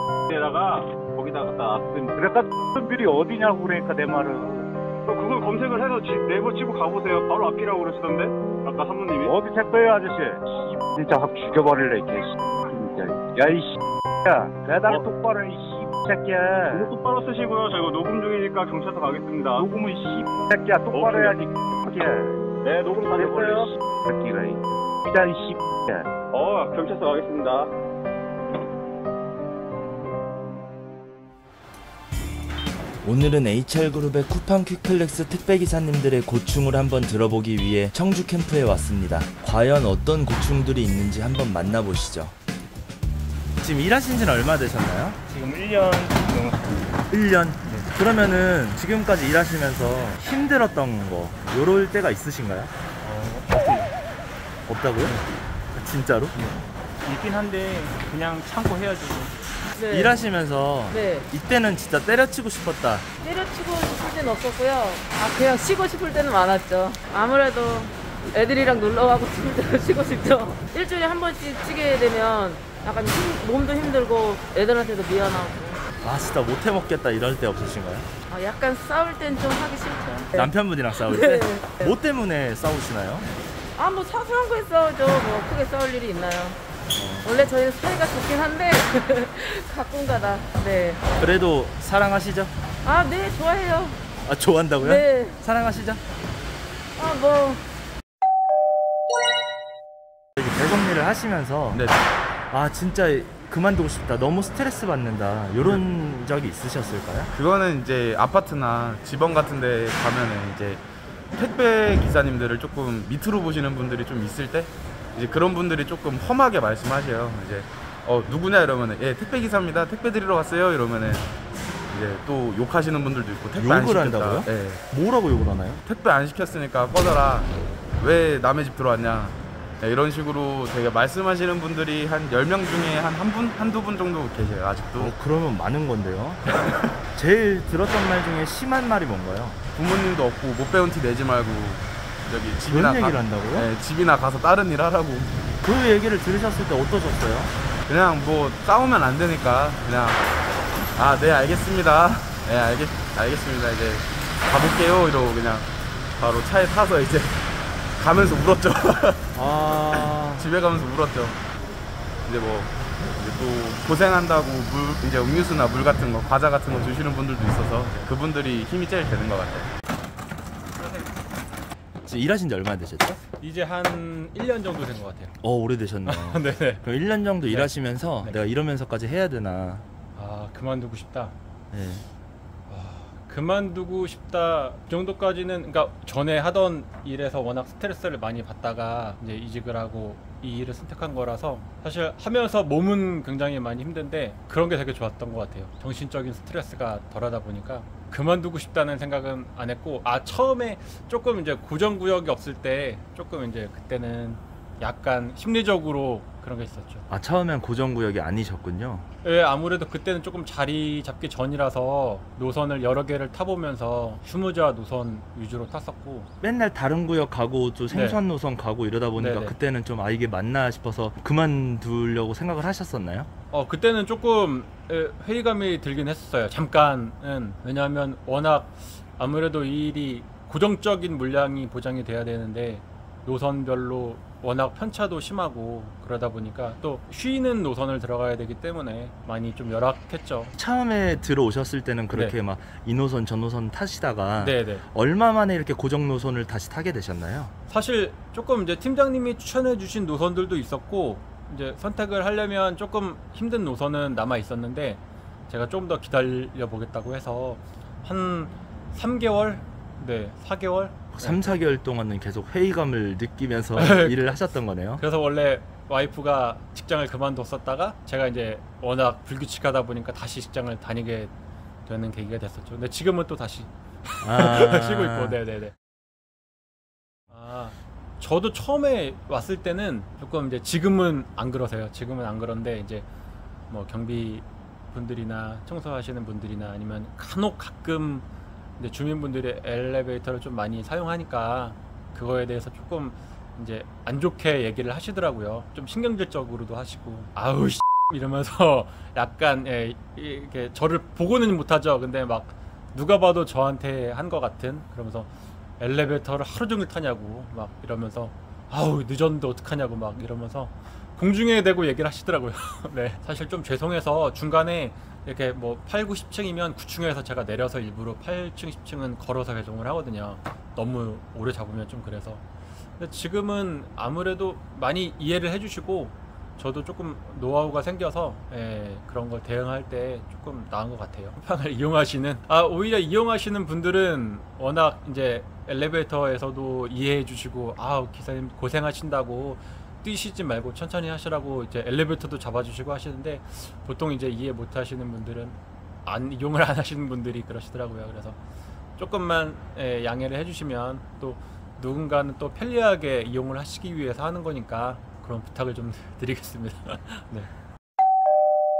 에다가 거기다 갖다 놨더니 그러니까 비리 어디냐고 그러니까 내 말은 그걸 검색을 해서 지- 네이버 치고 가보세요. 바로 앞이라고 그러시던데 아까 사모님이. 어디 택배야 아저씨 씨, 진짜 확 죽여버릴래 이게 씨, 진짜 야이 씨야 배달 어? 똑바로 이 씨, 새끼야 이거 똑바로 쓰시고요. 저 이거 녹음 중이니까 경찰서 가겠습니다. 녹음은 씨 새끼야 똑바로. 해야지 새끼야 네, 녹음 다 됐어요. 새끼가 이 이단 씨 어, 경찰서 가겠습니다. 오늘은 HR그룹의 쿠팡 퀵플렉스 택배기사님들의 고충을 한번 들어보기 위해 청주 캠프에 왔습니다. 과연 어떤 고충들이 있는지 한번 만나보시죠. 지금 일하신 지는 얼마 되셨나요? 지금 1년 넘었습니다. 1년? 그러면은 지금까지 일하시면서 힘들었던 거, 요럴 때가 있으신가요? 어, 없습니다. 없다고요? 진짜로? 있긴 한데 그냥 참고 해야지. 네. 일하시면서 네. 이때는 진짜 때려치고 싶었다. 때려치고 싶을 때는 없었고요. 아, 그냥 쉬고 싶을 때는 많았죠. 아무래도 애들이랑 놀러 가고 싶을 때는 쉬고 싶죠. 일주일에 한 번씩 치게 되면 약간 힘- 몸도 힘들고 애들한테도 미안하고. 아 진짜 못 해 먹겠다 이럴 때 없으신가요? 아, 약간 싸울 땐 좀 하기 싫죠. 남편분이랑 싸울 때? 네. 뭐 때문에 싸우시나요? 아, 뭐 사소한 거에 싸우죠. 뭐 크게 싸울 일이 있나요? 원래 저희는 사이가 좋긴 한데 가끔가다. 네. 그래도 사랑하시죠? 아, 네, 좋아해요. 아 좋아한다고요? 네. 사랑하시죠? 아, 뭐 이렇게 대검일을 하시면서 네. 아 진짜 그만두고 싶다 너무 스트레스 받는다 이런 적이 있으셨을까요? 그거는 이제 아파트나 지방 같은 데 가면은 이제 택배 기사님들을 조금 밑으로 보시는 분들이 좀 있을 때 이제 그런 분들이 조금 험하게 말씀하셔요. 이제 어 누구냐 이러면은 예 택배 기사입니다. 택배 드리러 왔어요 이러면은 이제 또 욕하시는 분들도 있고 택배 안 욕을 시켰다. 한다고요? 예. 뭐라고 욕을 하나요? 택배 안 시켰으니까 꺼져라. 왜 남의 집 들어왔냐. 네, 이런 식으로 되게 말씀하시는 분들이 한 10명 중에 한 한 분, 한두 분 정도 계세요, 아직도. 어, 그러면 많은 건데요 제일 들었던 말 중에 심한 말이 뭔가요? 부모님도 없고 못 배운 티 내지 말고 여기 집이나 그런 얘기를 가- 한다고요? 네, 집이나 가서 다른 일 하라고. 그 얘기를 들으셨을 때 어떠셨어요? 그냥 뭐 싸우면 안 되니까 그냥 아 네 알겠습니다. 네 알겠 알겠습니다. 이제 가볼게요. 이러고 그냥 바로 차에 타서 이제 가면서 울었죠. 아... 집에 가면서 울었죠. 이제 뭐 또 고생한다고 물 이제 음료수나 물 같은 거 과자 같은 거 주시는 분들도 있어서 그분들이 힘이 제일 되는 것 같아요 지금 일하신 지 얼마나 되셨죠? 이제 한 1년 정도 된 것 같아요. 어 오래되셨네요 네네. 그럼 1년 정도 네. 일하시면서 네. 내가 이러면서까지 해야 되나 아 그만두고 싶다. 네. 그만두고 싶다 그 정도까지는 그러니까 전에 하던 일에서 워낙 스트레스를 많이 받다가 이제 이직을 하고 이 일을 선택한 거라서 사실 하면서 몸은 굉장히 많이 힘든데 그런 게 되게 좋았던 것 같아요. 정신적인 스트레스가 덜하다 보니까 그만두고 싶다는 생각은 안 했고 아 처음에 조금 이제 고정 구역이 없을 때 조금 이제 그때는 약간 심리적으로 그런 게 있었죠 아 처음엔 고정구역이 아니셨군요 예, 아무래도 그때는 조금 자리 잡기 전이라서 노선을 여러 개를 타보면서 휴무자 노선 위주로 탔었고 맨날 다른 구역 가고 또 생선 노선 가고 이러다 보니까 네네. 그때는 좀 아 이게 맞나 싶어서 그만두려고 생각을 하셨었나요? 어 그때는 조금 예, 회의감이 들긴 했었어요. 잠깐은 왜냐하면 워낙 아무래도 이 일이 고정적인 물량이 보장이 돼야 되는데 노선별로 워낙 편차도 심하고 그러다 보니까 또 쉬는 노선을 들어가야 되기 때문에 많이 좀 열악했죠. 처음에 들어오셨을 때는 그렇게 네. 막이 노선 저 노선 타시다가 네네. 얼마 만에 이렇게 고정 노선을 다시 타게 되셨나요? 사실 조금 이제 팀장님이 추천해 주신 노선들도 있었고 이제 선택을 하려면 조금 힘든 노선은 남아 있었는데 제가 조금 더 기다려 보겠다고 해서 한 3개월 네 4개월 3, 4개월 동안은 계속 회의감을 느끼면서 네. 일을 하셨던 거네요. 그래서 원래 와이프가 직장을 그만뒀었다가 제가 이제 워낙 불규칙하다 보니까 다시 직장을 다니게 되는 계기가 됐었죠. 근데 지금은 또 다시 아. 쉬고 있고, 네네네. 아, 저도 처음에 왔을 때는 조금 이제 지금은 안 그러세요. 지금은 안 그런데 이제 뭐 경비 분들이나 청소하시는 분들이나 아니면 간혹 가끔 이제 주민분들이 엘리베이터를 좀 많이 사용하니까 그거에 대해서 조금 이제 안 좋게 얘기를 하시더라고요. 좀 신경질적으로도 하시고 아우 씨 이러면서 약간 예, 이렇게 저를 보고는 못하죠. 근데 막 누가 봐도 저한테 한 것 같은 그러면서 엘리베이터를 하루 종일 타냐고 막 이러면서 아우 늦었는데 어떡하냐고 막 이러면서 공중에 대고 얘기를 하시더라고요. 네. 사실 좀 죄송해서 중간에 이렇게 뭐 8, 9, 10층이면 9층에서 제가 내려서 일부러 8층, 10층은 걸어서 배송을 하거든요. 너무 오래 잡으면 좀 그래서. 근데 지금은 아무래도 많이 이해를 해주시고 저도 조금 노하우가 생겨서 예, 그런 걸 대응할 때 조금 나은 것 같아요. 쿠팡을 이용하시는 아 오히려 이용하시는 분들은 워낙 이제 엘리베이터에서도 이해해 주시고 아 기사님 고생하신다고 뛰시지 말고 천천히 하시라고 이제 엘리베이터도 잡아주시고 하시는데 보통 이제 이해 못 하시는 분들은 안 이용을 안 하시는 분들이 그러시더라고요. 그래서 조금만 예, 양해를 해주시면 또 누군가는 또 편리하게 이용을 하시기 위해서 하는 거니까 그런 부탁을 좀 드리겠습니다. 네.